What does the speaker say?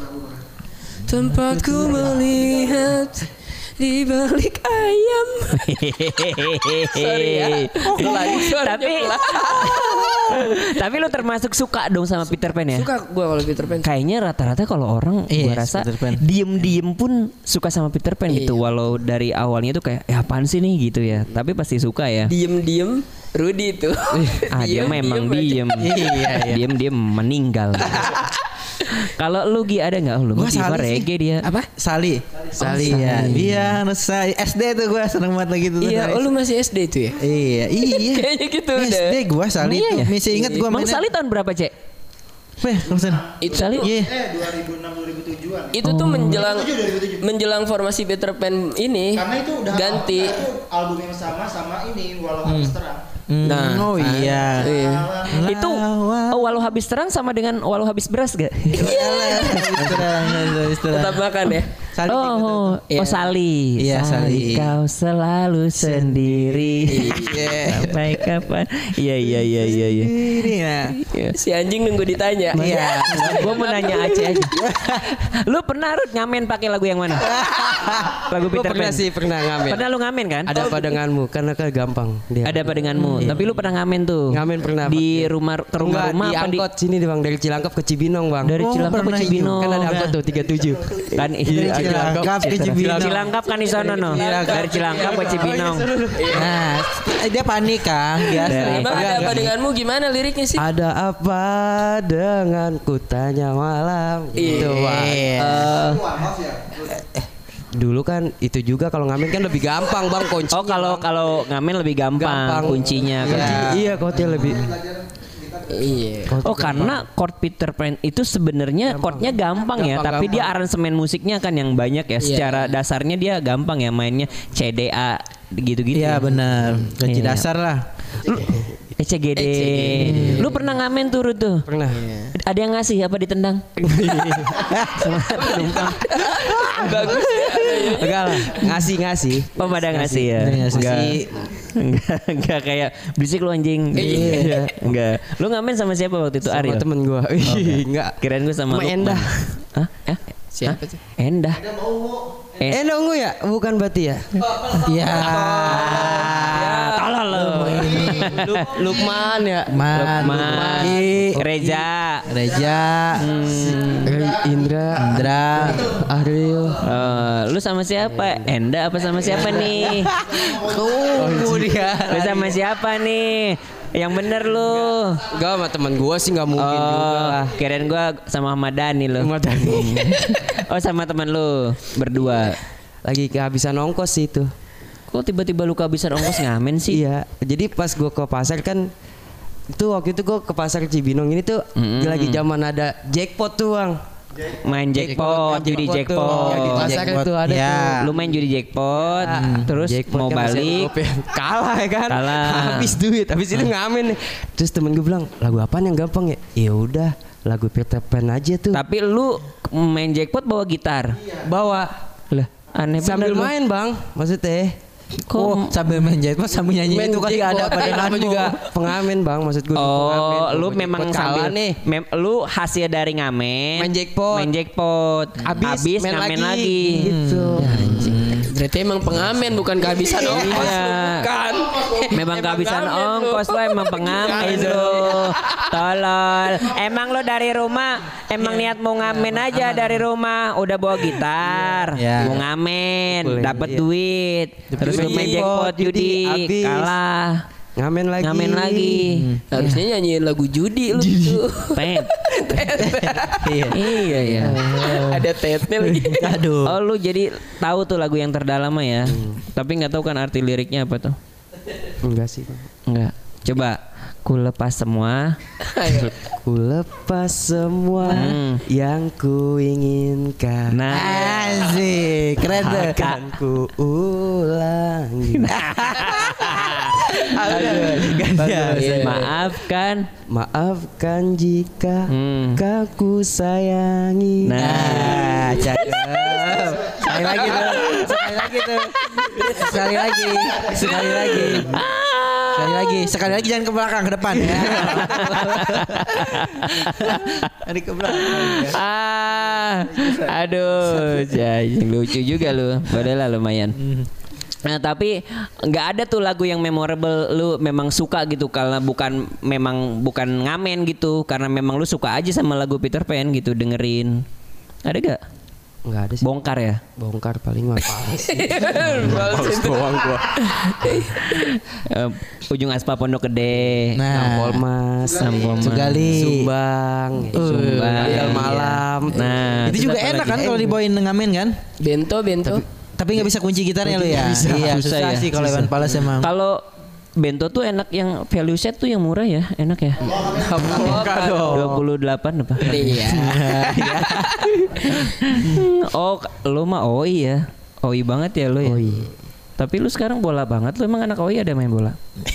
Tempatku melihat di balik ayam. Sorry ya. Suaranya tapi tapi lu termasuk suka dong sama Peter Pan ya? Suka gue kalau Peter Pan. Kayaknya rata-rata kalau orang Iya, gua rasa Peter Pan. diem-diem pun suka sama Peter Pan gitu Iya. walau dari awalnya tuh kayak ya apaan sih nih gitu ya tapi pasti suka ya Diem-diem Rudy tuh. ah dia memang aja. diem Iya, iya. diem diem meninggal kalau lu Gi ada nggak oh, lu Gua Sali sih. reggae dia Apa? Sali. Sali ya. Iya, Nusa. SD tuh gua seneng banget lagi tuh. Iya, oh lu masih SD itu ya? Iya, iya. Kayaknya gitu udah. SD gua Sali iya tuh. ya? Masih inget gua Bang. Sali tahun berapa cek Weh, Langsan. Itu Sali tuh, Iya. Eh 2006 2007-an. itu tuh menjelang menjelang formasi Peter Pan ini Karena itu udah ganti. itu album yang sama sama ini walau harus terang. Hmm, Nah, oh iya. Iya. itu oh, walau habis terang sama dengan walau habis beras gak Tetap makan ya. Sali oh, gitu. oh, Iya. oh Sali Iya, Sali. kau selalu sendiri Iya. sampai kapan iya iya iya iya iya nah. Si anjing nunggu ditanya. Iya. gue mau nanya Aceh aja. lu pernah Rut ngamen pakai lagu yang mana? lagu Peter pernah Pan. sih pernah ngamen. Pernah lu ngamen kan? Ada apa denganmu? Karena kan gampang dia. Ada apa denganmu? Tapi lu pernah ngamen tuh? Ngamen pernah. Di rumah ke rumah rumah di di angkot sini Bang dari Cilangkap ke Cibinong Bang. dari Oh, Cilangkap ke pernah Cibinong. kan ada angkot tuh 37. Kan Iya, Cilangkap ke Cibinong. Cilangkap kan di sana no. Dari Cilangkap ke Cibinong. Nah, dia panik Kang, biasa. Emang ada apa denganmu gimana liriknya sih? Ada apa denganku tanya malam Gitu Bang. Eh, Dulu kan itu juga kalau ngamen kan lebih gampang Bang kunci. oh kalau kalau ngamen lebih gampang, kuncinya. Kunci, iya kotnya lebih. Iya. Oh karena chord Peter Pan itu sebenarnya chordnya gampang, ya, Gampang, tapi dia gampang. aransemen musiknya kan yang banyak ya. Secara dasarnya dia gampang ya mainnya C D A gitu-gitu. Iya ya. benar. Kunci Iya. dasar lah. ECGD. Lu pernah ngamen turut tuh? Pernah. Ada yang ngasih apa ditendang? Bagus ya. Enggak lah, ngasih ngasih. Oh pada ngasih ya? Ngasih. Enggak. Enggak, enggak kayak berisik lu anjing. Iya. Enggak. Lu ngamen sama siapa waktu itu Sama Ariel? temen gua. Ih, enggak. Kirain gue sama. Endah. Hah? Siapa Hah? tuh? Endah. Eh. Eh, ungu ya? Bukan berarti ya? Iya. Tolol lu. Luk- Lukman ya? Man, Lukman. Reja. Reja, Indra, Indra, Ariel. Eh, lu sama siapa? Enda apa sama siapa nih? Kubu dia. Lu sama siapa nih? Yang bener lu. Enggak sama temen gua sih enggak mungkin juga Oh, lah. kirain gua sama Ahmad Dhani lu. Ahmad Dhani. oh, sama teman lu berdua. Lagi kehabisan ongkos sih itu. Kok tiba-tiba lu kehabisan ongkos ngamen sih? Iya, jadi pas gua ke pasar kan itu waktu itu gua ke pasar Cibinong ini tuh Mm-mm. lagi zaman ada jackpot tuh bang. Main jackpot, judi tuh. jackpot. Yang di pasar Jackpot, tuh ada ya. tuh. Lu main judi jackpot, terus Jackpot mau kan balik. kalah ya kan Kalah. habis duit habis itu ngamen nih terus temen gue bilang lagu apa yang gampang ya ya udah lagu Peter Pan aja tuh Tapi lu main jackpot bawa gitar. bawa Lah, aneh sambil bener lu. main bang maksudnya Kok Oh, sambil main jahit mas sambil nyanyi main itu kali ada jackpot. pada Nama namo juga pengamen bang maksud gue Oh, lu memang sambil nih mem- lu hasil dari ngamen. Main jackpot. Main jackpot. Habis, main ngamen lagi. lagi. Gitu. Berarti emang pengamen bukan kehabisan ongkos. Iya. Bukan. Memang kehabisan ongkos lu emang pengamen lu. Tolol. Emang lu dari rumah emang niat mau ngamen aja dari rumah udah bawa gitar, Ya. mau ngamen, dapat Iya. duit, terus main jackpot judi, kalah, ngamen lagi ngamen lagi. Harusnya nyanyiin lagu judi lu tuh. Tet. Iya. iya ya. Ada tetnya lagi. Aduh. Oh lu jadi tahu tuh lagu yang terdalam ya. Tapi nggak tahu kan arti liriknya apa tuh? enggak sih Enggak. Coba ku lepas semua. Ku lepas semua Hmm. yang ku inginkan Nah, Asik, keren tuh. akan ku ulangi Bagus. maafkan. maafkan jika Hmm. kau ku sayangi Nah, Nah, cakep. Sekali lagi tuh. Sekali lagi tuh. Sekali lagi. Sekali lagi. Sekali lagi. Sekali lagi jangan ke belakang, ke depan ya. Tadi ke belakang. ah, aduh, ya, lucu juga lu. Lah lumayan. Nah tapi nggak ada tuh lagu yang memorable lu memang suka gitu karena bukan memang bukan ngamen gitu karena memang lu suka aja sama lagu Peter Pan gitu dengerin ada gak nggak ada sih bongkar ya bongkar paling mah. Males doang gua Eh, ujung aspal pondok gede Nah, Nampol mas Nampol Mas. Sugali. Sumbang Sumbang. Tanggal Iya. malam nah Itu juga enak kan kalau dibawain ngamen kan? Bento, bento. Tapi nggak bisa kunci gitarnya lo ya. Bisa. Iya, Susah susah, ya. sih kalau Iwan Fals emang. Kalau bento tuh enak yang value set tuh yang murah ya, enak ya. Dua puluh delapan apa? Iya. oh, lo mah oi ya. Oi banget ya lo ya. Oi. Tapi lu sekarang bola banget lu emang anak oi ada main bola?